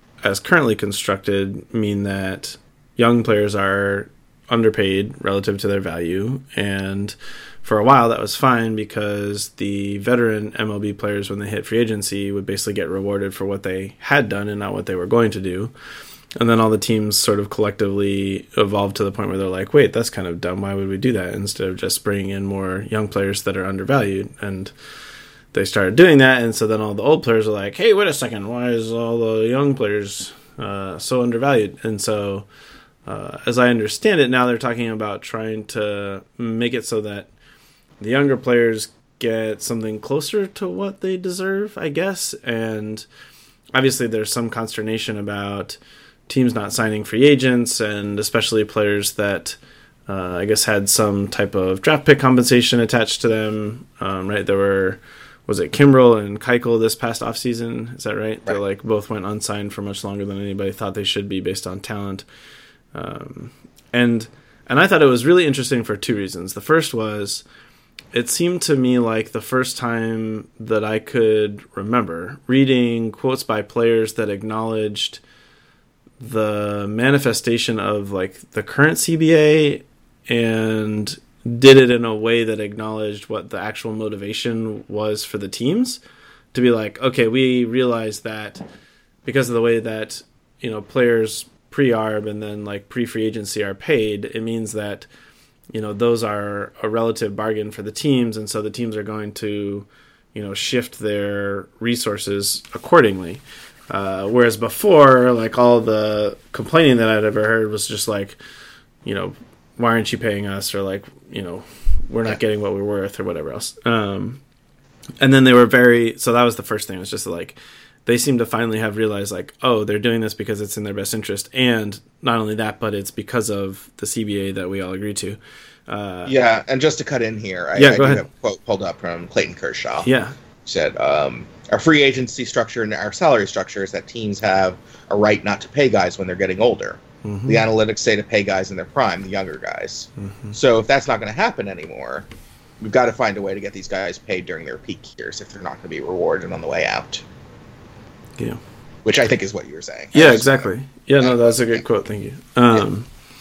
as currently constructed, mean that young players are underpaid relative to their value and for a while that was fine because the veteran MLB players when they hit free agency would basically get rewarded for what they had done and not what they were going to do and then all the teams sort of collectively evolved to the point where they're like wait that's kind of dumb. Why would we do that? Instead of just bringing in more young players that are undervalued. And they started doing that. And so then all the old players are like hey wait a second. Why is all the young players uh, so undervalued? And so uh, as I understand it, now they're talking about trying to make it so that the younger players get something closer to what they deserve, I guess. And obviously, there's some consternation about teams not signing free agents, and especially players that uh, I guess had some type of draft pick compensation attached to them. Um, right? There were. Was it Kimbrel and Keuchel this past offseason? Is that right? They Right. like both went unsigned for much longer than anybody thought they should be based on talent. Um, and and I thought it was really interesting for two reasons. The first was it seemed to me like the first time that I could remember reading quotes by players that acknowledged the manifestation of like the current CBA and did it in a way that acknowledged what the actual motivation was for the teams to be like okay we realize that because of the way that you know players pre-arb and then like pre-free agency are paid it means that you know those are a relative bargain for the teams. And so the teams are going to you know shift their resources accordingly uh, whereas before like all the complaining that i'd ever heard was just like you know why aren't you paying us or like you know we're not Yeah. getting what we're worth or whatever else um, and then they were very so that was the first thing it was just like they seem to finally have realized like oh they're doing this because it's in their best interest and not only that but it's because of the cba that we all agreed to uh, Yeah, and just to cut in here, I, Yeah, I go ahead. quote pulled up from Clayton Kershaw. yeah said um, our free agency structure and our salary structure is that teams have a right not to pay guys when they're getting older. Mhm. The analytics say to pay guys in their prime, the younger guys. Mhm. So if that's not going to happen anymore, we've got to find a way to get these guys paid during their peak years if they're not going to be rewarded on the way out. Yeah. Which I think is what you were saying. Yeah, exactly. Yeah, no, that's a good quote. Thank you. Um,